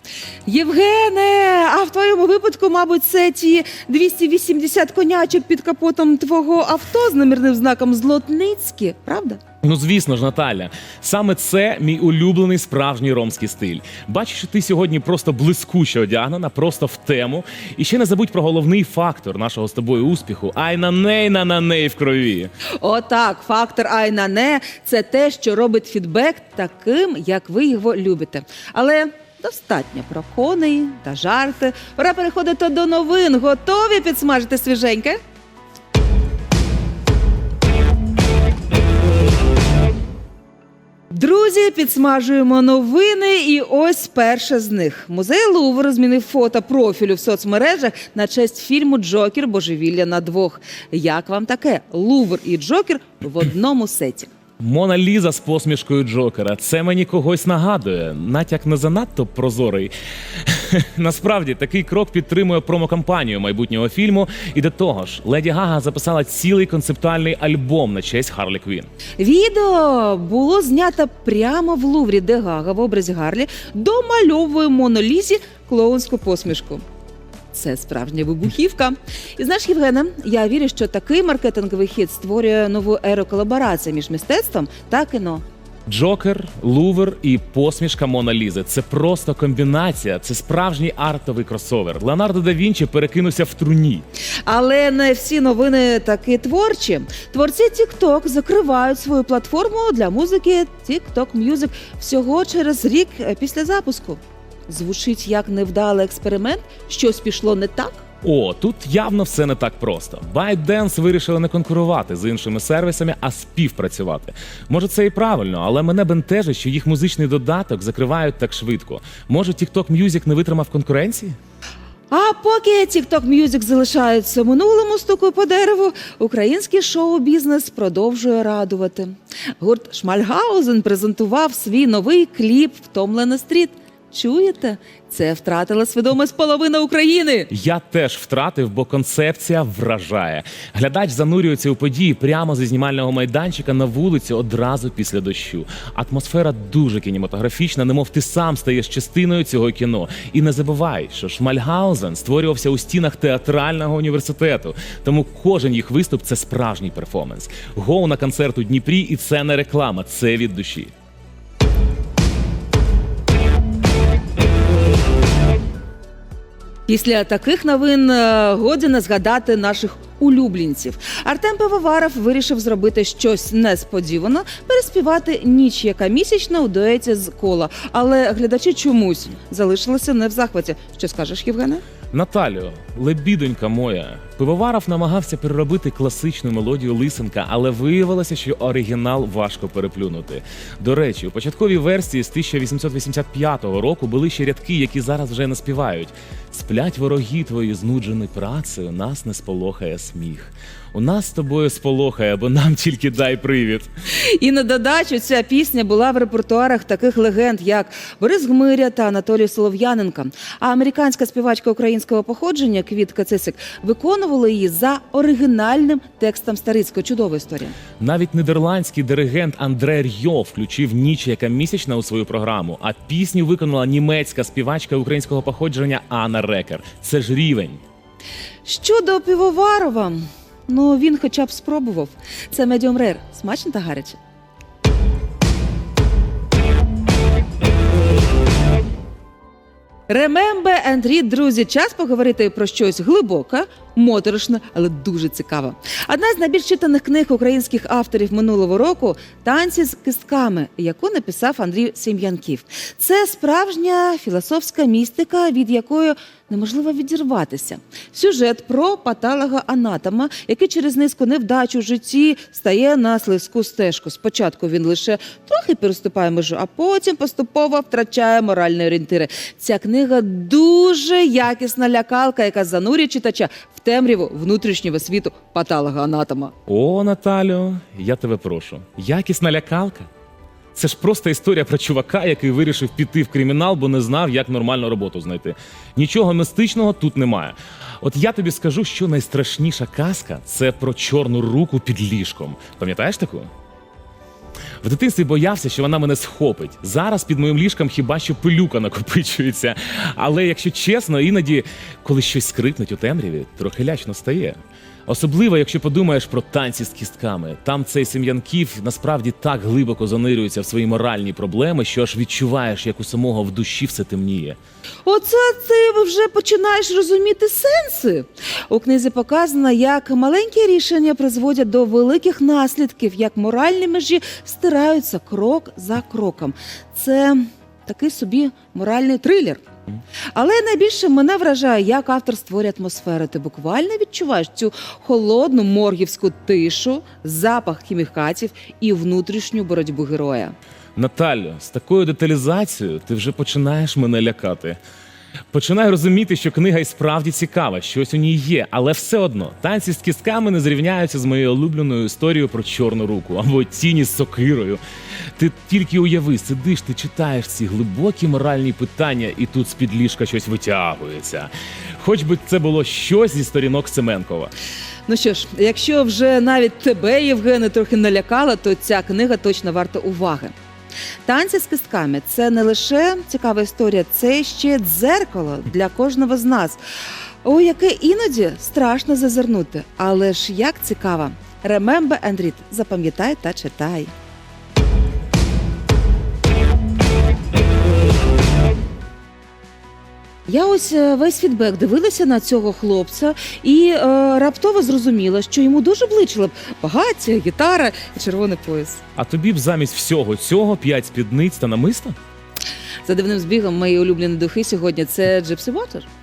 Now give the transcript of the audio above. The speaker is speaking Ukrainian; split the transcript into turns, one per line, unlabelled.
Євгене, а в твоєму випадку, мабуть, це ті 280 конячок під капотом твого авто з номерним знаком Злотницькі, правда?
Ну звісно ж, Наталя, саме це мій улюблений справжній ромський стиль. Бачиш, що ти сьогодні просто блискуче одягнена, просто в тему. І ще не забудь про головний фактор нашого з тобою успіху. Ай на на на неї в крові.
Отак, фактор «ай на не» – це те, що робить фідбек таким, як ви його любите. Але достатньо про коней та жарти. Пора переходити до новин. Готові підсмажити свіженьке? Друзі, підсмажуємо новини, і ось перше з них. Музей Лувр змінив фото профілю в соцмережах на честь фільму Джокер Божевілля на двох. Як вам таке? Лувр і Джокер в одному сеті.
Мона Ліза з посмішкою Джокера. Це мені когось нагадує. Натяк не занадто прозорий. Насправді такий крок підтримує промокампанію майбутнього фільму. І до того ж, Леді Гага записала цілий концептуальний альбом на честь Харлі Квін.
Відео було знято прямо в Луврі, де Гага в образі Гарлі домальовує Монолізі клоунську посмішку. Це справжня вибухівка. І знаєш, Євгене, я вірю, що такий маркетинговий хід створює нову еру колаборації між мистецтвом та кіно.
Джокер, Лувр і посмішка Мона Лізи. Це просто комбінація. Це справжній артовий кросовер. Леонардо да Вінчі перекинувся в труні.
Але не всі новини такі творчі. Творці TikTok закривають свою платформу для музики TikTok Music всього через рік е, після запуску. Звучить як невдалий експеримент, щось пішло не так.
О, тут явно все не так просто. ByteDance вирішили не конкурувати з іншими сервісами, а співпрацювати. Може, це і правильно, але мене бентежить, що їх музичний додаток закривають так швидко. Може, TikTok Music не витримав конкуренції?
А поки TikTok Music залишається минулому стукою по дереву, український шоу-бізнес продовжує радувати. Гурт Шмальгаузен презентував свій новий кліп Втомлена стріт. Чуєте? Це втратила свідомість половина України.
Я теж втратив, бо концепція вражає. Глядач занурюється у події прямо зі знімального майданчика на вулицю одразу після дощу. Атмосфера дуже кінематографічна, немов ти сам стаєш частиною цього кіно. І не забувай, що Шмальгаузен створювався у стінах театрального університету. Тому кожен їх виступ це справжній перформанс. Гоу на концерт у Дніпрі, і це не реклама, це від душі.
Після таких новин е, годі не згадати наших улюбленців. Артем Пивоваров вирішив зробити щось несподівано, переспівати ніч, яка місячна у дуеті з кола. Але глядачі чомусь залишилися не в захваті. Що скажеш, Євгене?
Наталю, лебідонька моя, пивоваров намагався переробити класичну мелодію лисенка, але виявилося, що оригінал важко переплюнути. До речі, у початковій версії з 1885 року були ще рядки, які зараз вже не співають. Сплять вороги твої, знуджені працею, нас не сполохає сміх. У нас з тобою сполохає, бо нам тільки дай привід.
І на додачу ця пісня була в репертуарах таких легенд, як Борис Гмиря та Анатолій Солов'яненко. А американська співачка українського походження Квітка Цисик виконувала її за оригінальним текстом Старицького. Чудова історія.
Навіть нідерландський диригент Андре Рьо включив ніч, яка місячна у свою програму, а пісню виконала німецька співачка українського походження Анна Рекер. Це ж рівень.
Щодо півоварова, ну він хоча б спробував. Це медіум рер. Смачно та гаряче. Remember and read, друзі, час поговорити про щось глибоке, моторошне, але дуже цікаве. Одна з найбільш читаних книг українських авторів минулого року танці з кистками, яку написав Андрій Сім'янків. Це справжня філософська містика, від якої неможливо відірватися. Сюжет про патолога анатома, який через низку невдач у житті стає на слизьку стежку. Спочатку він лише трохи переступає межу, а потім поступово втрачає моральні орієнтири. Ця книга дуже якісна лякалка, яка занурює читача в темряву внутрішнього світу патолога анатома.
О, Наталю, я тебе прошу. Якісна лякалка. Це ж просто історія про чувака, який вирішив піти в кримінал, бо не знав, як нормальну роботу знайти. Нічого мистичного тут немає. От я тобі скажу, що найстрашніша казка це про чорну руку під ліжком. Пам'ятаєш таку? В дитинстві боявся, що вона мене схопить. Зараз під моїм ліжком хіба що пилюка накопичується. Але якщо чесно, іноді, коли щось скрипнуть у темряві, трохи лячно стає. Особливо, якщо подумаєш про танці з кістками. Там цей Сем'янків насправді так глибоко занирюється в свої моральні проблеми, що аж відчуваєш, як у самого в душі все темніє.
Оце ти вже починаєш розуміти сенси. У книзі показано, як маленькі рішення призводять до великих наслідків, як моральні межі стираються крок за кроком. Це такий собі моральний трилер. Але найбільше мене вражає, як автор створює атмосферу. Ти буквально відчуваєш цю холодну моргівську тишу, запах хімікатів і внутрішню боротьбу героя.
Наталю, з такою деталізацією ти вже починаєш мене лякати. Починаю розуміти, що книга і справді цікава, щось у ній є, але все одно танці з кістками не зрівняються з моєю улюбленою історією про чорну руку або тіні з сокирою. Ти тільки уяви, сидиш, ти читаєш ці глибокі моральні питання, і тут з-під ліжка щось витягується. Хоч би це було щось зі сторінок Семенкова.
Ну що ж, якщо вже навіть тебе, Євгене, трохи налякала, то ця книга точно варта уваги. Танці з кістками це не лише цікава історія, це ще дзеркало для кожного з нас, у яке іноді страшно зазирнути. Але ж як цікаво. Remember and read. запам'ятай та читай. Я ось е, весь фідбек дивилася на цього хлопця і е, раптово зрозуміла, що йому дуже обличила б багаття, гітара і червоний пояс.
А тобі б замість всього цього п'ять спідниць та намиста?
За дивним збігом мої улюблені духи сьогодні це Gypsy Water.